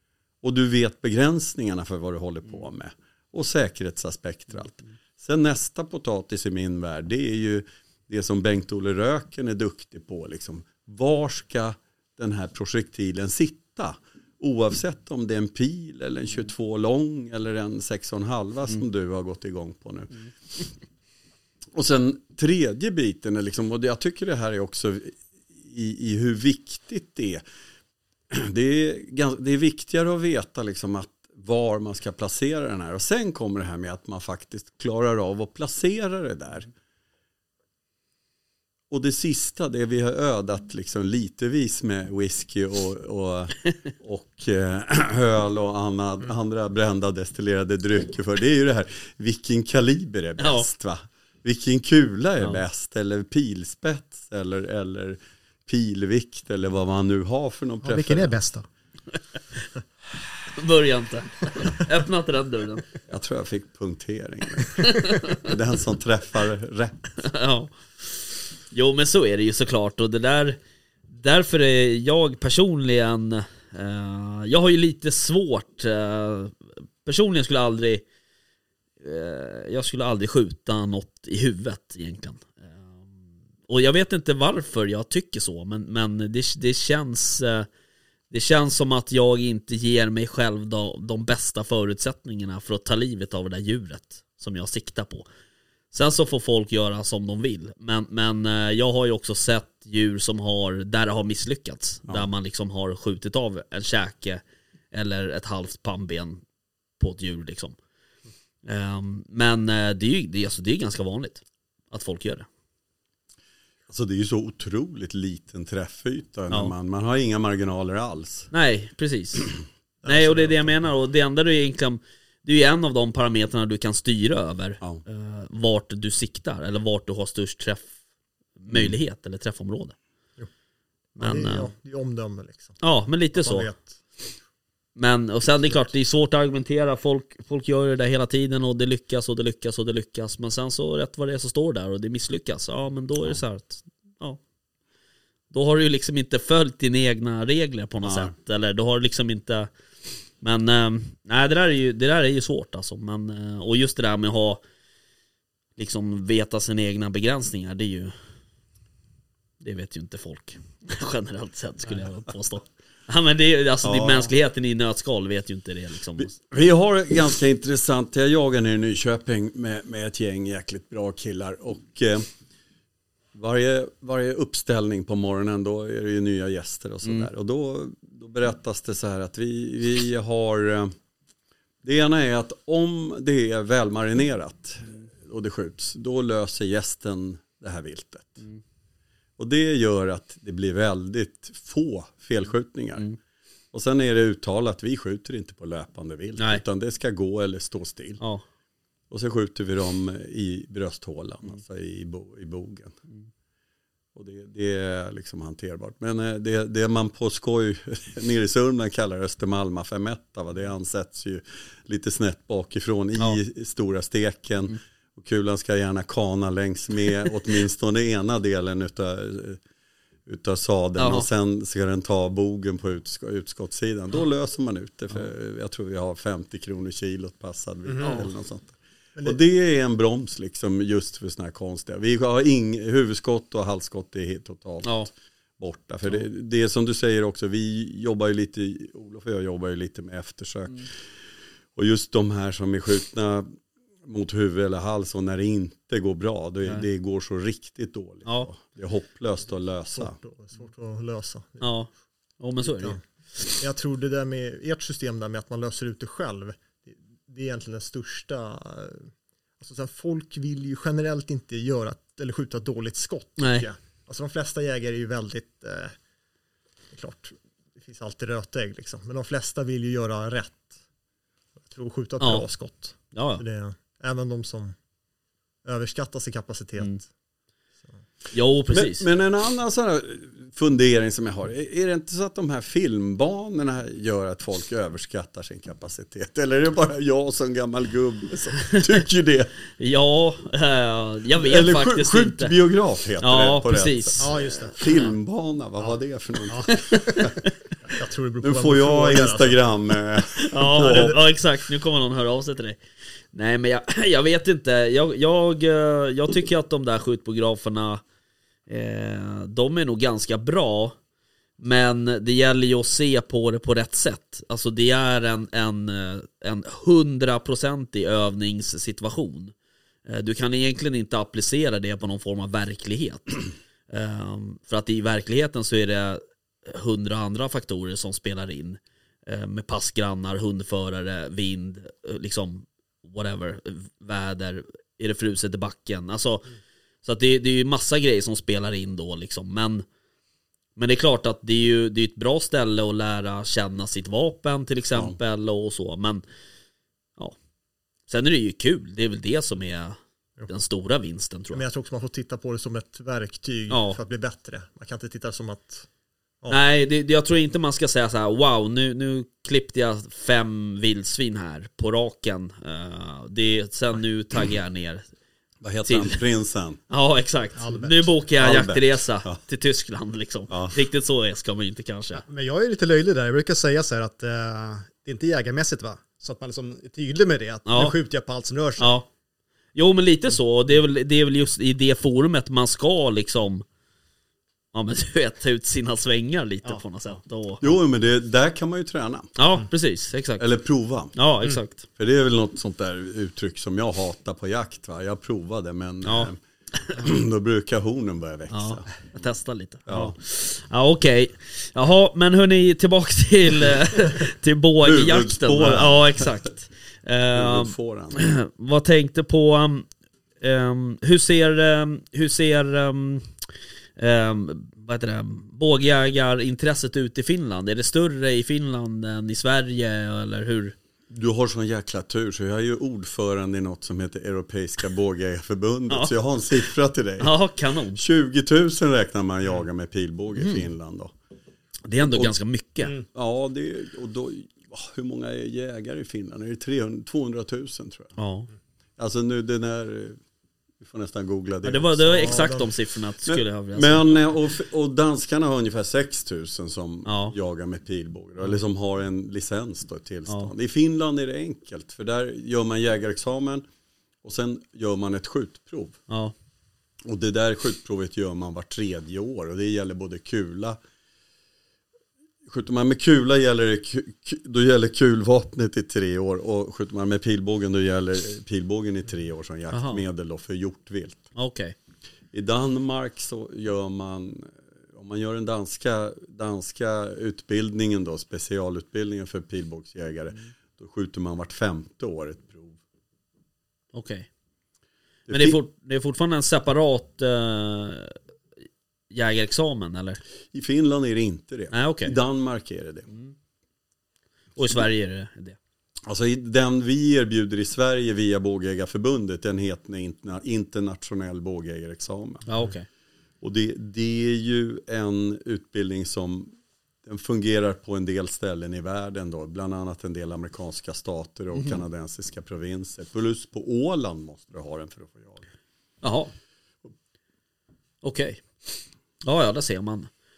Och du vet begränsningarna för vad du håller på med. Och säkerhetsaspekter och allt. Sen nästa potatis i min värld, det är ju det som Bengt-Olle Röken är duktig på. Liksom. Var ska den här projektilen sitta? Oavsett om det är en pil eller en 22 lång eller en 6,5 som du har gått igång på nu. Och sen tredje biten är liksom, och jag tycker det här är också i, i hur viktigt det är. Det är, det är viktigare att veta liksom att var man ska placera den här. Och sen kommer det här med att man faktiskt klarar av att placera det där. Och det sista, det vi har ödat liksom litervis med whisky och, och, och eh, öl och andra, andra brända destillerade drycker för. Det är ju det här, vilken kaliber är bäst va? Vilken kula är Ja. bäst? Eller pilspets eller, eller pilvikt eller vad man nu har för någon Ja, vilken är bäst då? Börja inte. Öppna inte den dörren. Jag tror jag fick punktering. Den som träffar rätt. Ja. Jo men så är det ju såklart och det där Därför är jag personligen eh, Jag har ju lite svårt eh, Personligen skulle jag aldrig eh, Jag skulle aldrig skjuta något i huvudet egentligen eh, Och jag vet inte varför jag tycker så men, men det, det känns eh, Det känns som att jag inte ger mig själv de, de bästa förutsättningarna för att ta livet av det där djuret Som jag siktar på Sen så får folk göra som de vill. Men, men eh, jag har ju också sett djur som har, där det har misslyckats. Där man liksom har skjutit av en käke eller ett halvt pannben på ett djur liksom. Ehm, men eh, det är ju det är, alltså, det är ganska vanligt att folk gör det. Alltså det är ju så otroligt liten träffyta. När Ja. man, man har inga marginaler alls. Nej, precis. Nej, och det är det jag menar. Och det enda du egentligen, det är ju en av de parametrarna du kan styra över. Ja. eh, vart du siktar eller vart du har störst träffmöjlighet eller träffområde. Men, det, är, eh, ja, det är omdöme liksom. ja, men lite så. vet. Men och sen det är klart, det är svårt att argumentera. Folk, folk gör det där hela tiden och det lyckas och det lyckas och det lyckas. Men sen så rätt vad det är så står där och det misslyckas. Ja, men då är det så här att, ja. Då har du ju liksom inte följt dina egna regler på något Nej. sätt. Eller då har du liksom inte Men eh, nej det där är ju, det där är ju svårt alltså. Men, eh, och just det där med att ha Liksom veta sina egna begränsningar, det är ju Det vet ju inte folk Generellt sett skulle jag påstå Ja men det är alltså det Ja. är mänskligheten i nötskal vet ju inte det liksom Vi, vi har ganska intressant, jag jagar nere i Nyköping med, med ett gäng jäkligt bra killar och eh, varje, varje uppställning på morgonen då är det ju nya gäster och sådär. Och då, då berättas det så här att vi, vi har, eh, det ena är att om det är välmarinerat och det skjuts, då löser gästen det här viltet. Och det gör att det blir väldigt få felskjutningar. Och sen är det uttalat, vi skjuter inte på löpande vilt, Nej. utan det ska gå eller stå still. Ja, Och så skjuter vi dem i brösthålan, alltså i, bo, i bogen. Och det, det är liksom hanterbart. Men eh, det, det man på skoj nere i Sörmland kallar Östermalma 5 va, det ansätts ju lite snett bakifrån Ja. i stora steken. Och kulan ska gärna kana längs med åtminstone ena delen utav, utav sadeln Ja. och sen ska den ta bogen på utsk utskottssidan. Då löser man ut det för jag tror vi har 50 kronor kilot passad vikt eller något sånt. Och det är en broms liksom just för sådana här konstiga. Vi har ing, huvudskott och halsskott är helt totalt ja, borta. För det, det är som du säger också, vi jobbar ju lite, Olof och jag jobbar ju lite med eftersök. Mm. Och just de här som är skjutna mot huvud eller hals och när det inte går bra, det, det går så riktigt dåligt. Ja. Det är hopplöst att lösa. Svårt, att- svårt att lösa. ja. Ja men så är det. Jag tror det där med ert system där med att man löser ut det själv. det- är egentligen den största. Alltså så här, folk vill ju generellt inte göra eller skjuta ett dåligt skott. tycker Nej. jag. Alltså de flesta jägare är ju väldigt. Eh, det är klart, det finns alltid rötägg liksom. Men de flesta vill ju göra rätt. Jag tror skjuta ett Ja. bra skott. Ja, det, även de som överskattar sin kapacitet. Mm. jo precis. Men, men en annan sån här fundering som jag har, är, det inte så att de här filmbanorna gör att folk överskattar sin kapacitet? Eller är det bara jag som gammal gubbe som tycker det? Ja, eh, jag vet Eller faktiskt skjut inte. biograf heter Ja, det på rätt precis. sätt. Ja, just det. Filmbana, vad var det för någonting? Jag tror det beror på Nu får jag alltså. Instagram. eh, Ja, ja exakt, nu kommer någon höra av sig till dig Nej men jag, jag vet inte, jag, jag, eh, jag tycker att de där skjutbiograferna eh, De är nog ganska bra. Men det gäller ju att se på det på rätt sätt. Alltså det är en, en, eh, en hundraprocentig övningssituation. Eh, du kan egentligen inte applicera det på någon form av verklighet. Ehm, för att i verkligheten så är det hundra andra faktorer som spelar in. Med passgrannar, hundförare, vind, liksom whatever, väder, är det fruset i backen, alltså så att det, det är ju massa grejer som spelar in då liksom, men men det är klart att det är ju det är ett bra ställe att lära känna sitt vapen till exempel och så, men ja. Sen är det ju kul, det är väl det som är den stora vinsten tror Men jag. jag tror också man får titta på det som ett verktyg Ja. för att bli bättre. Man kan inte titta som att Nej, det, jag tror inte man ska säga så här: wow, nu, nu klippte jag fem vildsvin här på raken. Eh, det, sen nu taggar jag ner. Vad heter Till- han? Prinsen? Ja, exakt. Albert. Nu bokar jag en Albert. jaktresa Ja. till Tyskland liksom. Ja. Riktigt så är- ska man ju inte kanske. Men jag är lite löjlig där. Jag brukar säga så här att eh, det är inte jägarmässigt va? Så att man liksom är tydlig med det. Att Ja. nu skjuter jag på allt som rör sig. Ja. Jo men lite så, det är, väl, det är väl just i det forumet man ska liksom Ja men du vet, ta ut sina svängar lite Ja. på något sätt och, Jo, men det, där kan man ju träna. Ja precis, exakt Eller prova. Ja exakt För det är väl något sånt där uttryck som jag hatar på jakt. Va? Jag provade men Ja. eh, då brukar hornen börja växa. Ja, jag testar lite Ja. Ja, ja okej Jaha, men hörni, tillbaka till, eh, till bågjakten. Ja exakt Huvudfåran. Vad tänkte på, um, um, hur ser, um, hur ser um, um, vad heter det, bågjägarintresset ut i Finland? Är det större i Finland än i Sverige eller hur? Du har sån jäkla tur så jag är ju ordförande i något som heter Europeiska bågjägarförbundet. Ja. Så jag har en siffra till dig. Ja, kanon. 20 000 räknar man jaga med pilbåge i Finland då. Det är ändå Och- ganska mycket. Ja, det, och då, hur många är jägare i Finland? Är det 300, 200 000 tror jag? Ja. Alltså nu den är, vi får nästan googla det. Ja, det, var, det var exakt de- de siffrorna skulle jag vilja säga. Men, eh, och, och danskarna har ungefär 6 000 som Ja. jagar med pilbåge. Eller som har en licens då, ett tillstånd. I Finland är det enkelt. För där gör man jägarexamen. Och sen gör man ett skjutprov. Ja. Och det där skjutprovet gör man var tredje år. Och det gäller både kula. Skjuter man med kula gäller det, då gäller kulvapnet i tre år. Och skjuter man med pilbågen då gäller pilbågen i tre år som jaktmedel då för hjortvilt. Okej. I Danmark så gör man, om man gör den danska, danska utbildningen då, specialutbildningen för pilbågsjägare, då skjuter man vart femte år ett prov. Okej. Men det är, fort, det är fortfarande en separat uh, jägarexamen eller? I Finland är det inte det. Nej okej. I Danmark är det det. Och i Sverige är det det. Alltså den vi erbjuder i Sverige via Bågjägarförbundet, den heter interna- internationell bågjägarexamen. Ja okej. Och det, det är ju en utbildning som den fungerar på en del ställen i världen då, bland annat en del amerikanska stater och kanadensiska provinser. Plus på Åland måste du ha den för att få jaga. Jaha. Okej. Ja, ja, det ser man.